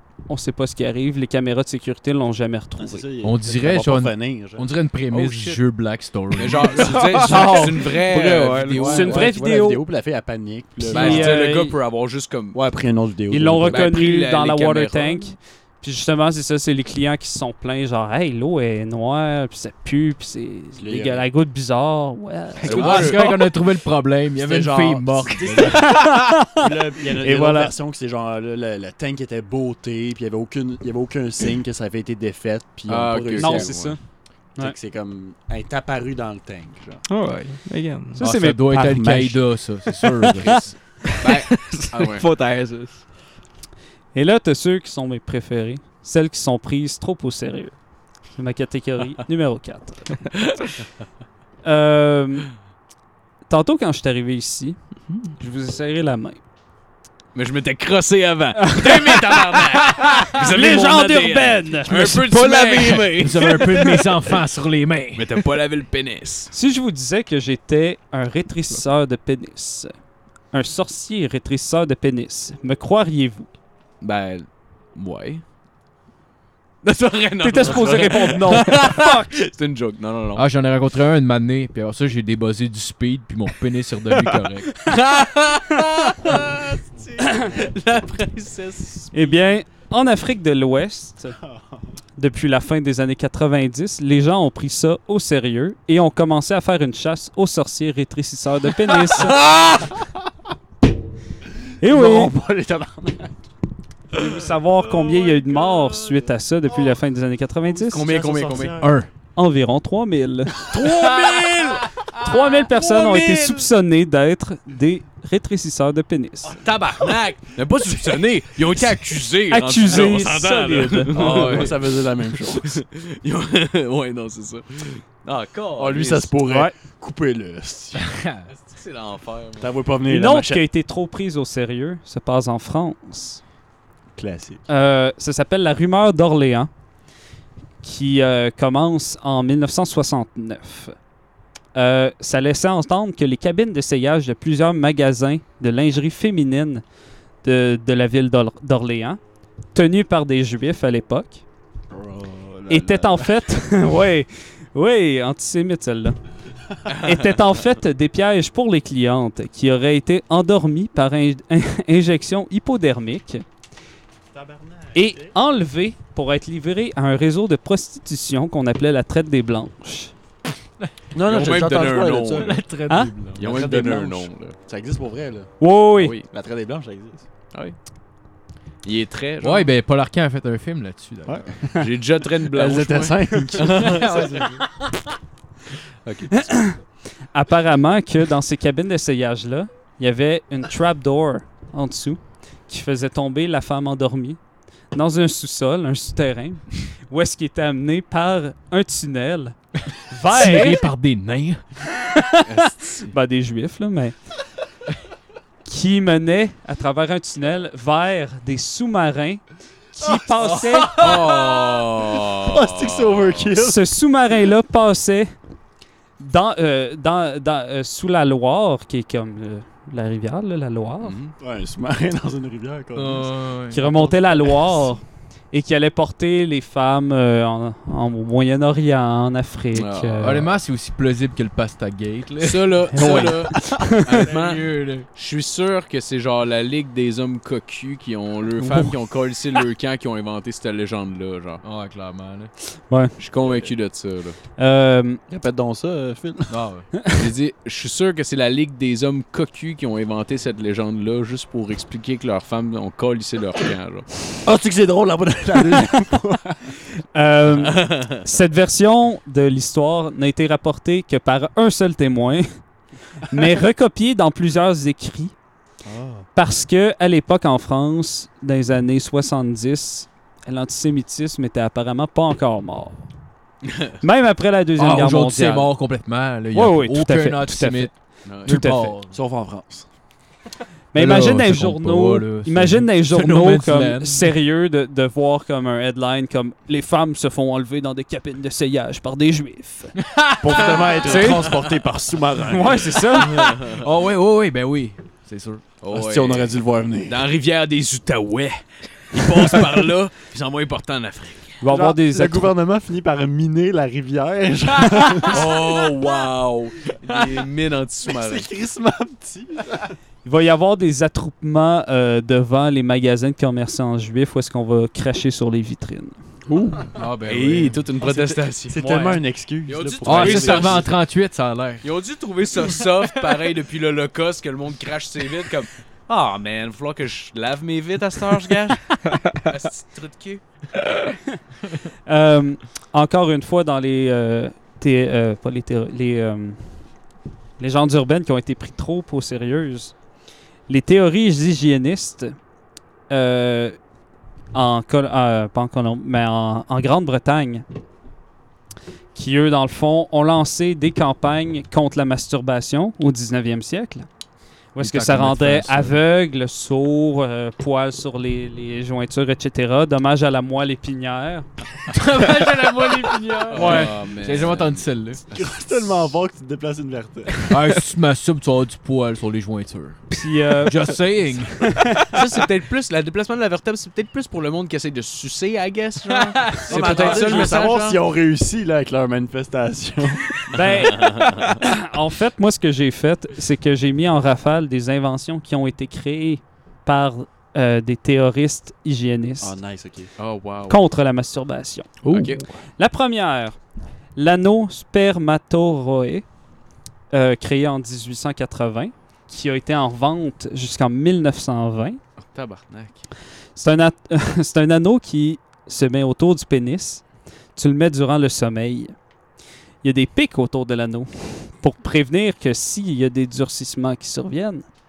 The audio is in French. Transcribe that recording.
on sait pas ce qui arrive, les caméras de sécurité l'ont jamais Ah, retrouvée. On dirait, genre, On dirait une prémisse Oh, du shit. jeu Black Story. Mais genre, c'est- c'est genre, c'est une vraie euh, vidéo. C'est une vraie vidéo. puis la fille, elle panique. Puis là, Ben, Puis, je veux dire, euh, le gars il- peut avoir juste comme. ouais, après une autre vidéo. Ils l'ont Ben, après, reconnu la- dans les la water caméras. tank. Puis justement, c'est ça, c'est les clients qui se sont plaints, genre, hey, l'eau est noire, puis ça pue, puis c'est Là, les il hein. gars, y a- la goutte bizarre. Ouais. Le Ah, water- c'est quand on a trouvé le problème. Il y avait une C'était fille genre- morte. il y a, Et et voilà. voilà. version que c'est genre le, le- le tank était beauté, puis il n'y avait, aucune- il y avait aucun signe que ça avait été défaite, puis ils ont Ah, pas ok, réussi ok, à- Non, c'est ça. Fait Ouais. que C'est comme être apparu dans le tank. Genre. Ah ouais, regarde. Ça, Ah, c'est ça mes doit être par Al-Qaïda, ça, c'est sûr. Ah ouais. Faut taire ça. Et là, t'as ceux qui sont mes préférés, celles qui sont prises trop au sérieux. C'est ma catégorie numéro 4. Euh, tantôt, quand je suis arrivé ici, Mhm. je vous ai serré la main. Mais je m'étais crossé avant. T'as mis tabarnak! Vous avez mon Légende ADN. urbaine! Un peu de pas Vous avez un peu de mes enfants sur les mains. Mais t'as pas lavé le pénis. Si je vous disais que j'étais un rétrécisseur de pénis, un sorcier rétrécisseur de pénis, me croiriez-vous? Ben. Ouais. T'étais supposé répondre non. Fuck! C'est une joke. Non, non, non. Ah, j'en ai rencontré un une manée, puis alors ça, j'ai débossé du speed, puis mon pénis est redevenu correct. Eh bien, en Afrique de l'Ouest, depuis la fin des années 90, les gens ont pris ça au sérieux et ont commencé à faire une chasse aux sorciers rétrécisseurs de pénis. Et oui! Voulez-vous savoir combien il y a eu de morts suite à ça depuis la fin des années 90? Combien, combien, combien? Un. environ 3000. 3000 3000 personnes ont été soupçonnées d'être des rétrécisseurs de pénis. Tabarnak! Mais pas soupçonné. Ils ont été accusés. rendu là, on Accusés s'entend, là. solides. Ah, Moi, ouais. ça faisait la même chose. Ils ont- ouais, non, c'est ça. Ah, encore. Ah, lui, ça se pourrait. Coupez-le. C'est l'enfer. moi. T'en vois pas venir. Une la autre machette. qui a été trop prise au sérieux se passe en France. Classique. Euh, ça s'appelle La rumeur d'Orléans, qui euh, commence en 1969. Euh, ça laissait entendre que les cabines d'essayage de plusieurs magasins de lingerie féminine de, de la ville d'Or- d'Orléans, tenus par des juifs à l'époque, était en fait. ouais, ouais, antisémite celle-là. était en fait des pièges pour les clientes qui auraient été endormies par in- in- injection hypodermique et enlevées pour être livrées à un réseau de prostitution qu'on appelait la traite des blanches. Non, Ils ont même donné un nom. là. Hein? Ils ont La même traite donné un des nom. blanches. là. Ça existe pour vrai, là. Oui, oui. Oui. La traite des blanches, ça existe. Il est très. genre, Ouais, ben Paul Arcand a fait un film là-dessus, d'ailleurs. J'ai déjà traîné de blanche. ben, Elles étaient moi. cinq. Apparemment que dans ces cabines d'essayage-là, il y avait une trapdoor en dessous qui faisait tomber la femme endormie dans un sous-sol, un souterrain, où est-ce qu'il était amené par un tunnel vers Tiré par des nains. ben, des juifs, là, mais qui menait à travers un tunnel vers des sous-marins qui passaient. Oh! Oh, c'est que c'est overkill. Ce sous-marin-là passait dans, euh, dans, dans, euh, sous la Loire, qui est comme euh, la rivière, là, la Loire. Mhm. Ouais, un sous-marin dans une rivière, quoi. Ah. qui remontait la Loire et qui allait porter les femmes euh, en, en- au Moyen-Orient, en Afrique. Ah, euh. Honnêtement, c'est aussi plausible que le Pastagate, là. Ça là, ça Ouais. là, honnêtement, Mieux, là. je suis sûr que c'est genre la ligue des hommes cocus qui ont leurs femmes qui ont collé leur camp qui ont inventé cette légende là, genre. Ah, clairement, là. Je suis convaincu de ça là. Euh, Répète donc ça, euh, Phil. Ah, ouais. J'ai dit, je suis sûr que c'est la ligue des hommes cocus qui ont inventé cette légende là juste pour expliquer que leurs femmes ont collé leur camp genre. Ah, tu sais que c'est drôle là-bas dans la deuxième. euh, cette version de l'histoire n'a été rapportée que par un seul témoin mais recopié dans plusieurs écrits. Ah. Parce que à l'époque en France, dans les années 70, l'antisémitisme était apparemment pas encore mort. Même après la Deuxième Ah, Guerre Aujourd'hui, c'est mondiale. mort complètement. Là. Il y a Ouais, ouais, tout à aucun fait, tout à antisémite. Tout à nulle fait. part. Sauf en France. Mais Là, imagine dans les ça compte journaux, pas, là. C'est- imagine dans les c'est un journaux no man's comme land. sérieux de, de voir comme un headline comme les femmes se font enlever dans des cabines de seillage par des juifs. Pour finalement être T'sais? transporté par sous-marin. ouais, c'est ça. Ah oui, oui, oui, ben oui. C'est sûr. Oh, Si on ouais. aurait dû le voir venir. Dans la rivière des Outaouais. Ils passent par là, puis ils envoient important en Afrique. Il va y avoir des le atro- gouvernement finit par miner la rivière. genre, Oh, wow! Les mines anti-sous-marins. C'est crissement petit. Il va y avoir des attroupements euh, devant les magasins de commerçants juifs où est-ce qu'on va cracher sur les vitrines. Ah ben Hey, oui. toute une protestation. C'est Ouais. tellement une excuse. Ils ont là, dû pour- Ah, Oui, ça, c'est ça revend ça. en 38, ça a l'air. Ils ont dû trouver ça soft, pareil, depuis l'Holocauste, que le monde crache ses vitres, comme « Ah, man, il va falloir que je lave mes vitres à cette heure, je gage. » Asti de trou de cul. Euh, encore une fois, dans les, euh, thé- euh, pas les, thé- les, euh, légendes urbaines qui ont été prises trop au sérieux, les théories hygiénistes, euh, en, Col- euh, pas en Colombe, mais en, en Grande-Bretagne, qui eux, dans le fond, ont lancé des campagnes contre la masturbation au 19e siècle. Où est-ce Il que est ça en train de rendait faire ça. aveugle, sourd, euh, poils sur les, les jointures, etc. Dommage à la moelle épinière. Dommage à la moelle épinière. Ouais. Ah, man. J'ai jamais entendu celle-là. C'est tellement fort que tu te déplaces une vertèbre. Ah, si tu m'assubes, tu vas avoir du poil sur les jointures. Puis, euh, Just saying. Ça, c'est peut-être plus... Le déplacement de la vertèbre, c'est peut-être plus pour le monde qui essaie de sucer, I guess, genre. C'est peut-être ça, Oh, Je le veux message, hein. savoir genre. s'ils ont réussi là, avec leur manifestation. ben, en fait, moi, ce que j'ai fait, c'est que j'ai mis en rafale des inventions qui ont été créées par euh, des théoristes hygiénistes nice, ok. Oh, wow. contre la masturbation. Ok. La première, l'anneau spermatoroé, euh, créé en 1880, qui a été en vente jusqu'en 1920. Oh, tabarnak. C'est un, at- c'est un anneau qui se met autour du pénis. Tu le mets durant le sommeil. Il y a des pics autour de l'anneau pour prévenir que s'il y a des durcissements qui surviennent,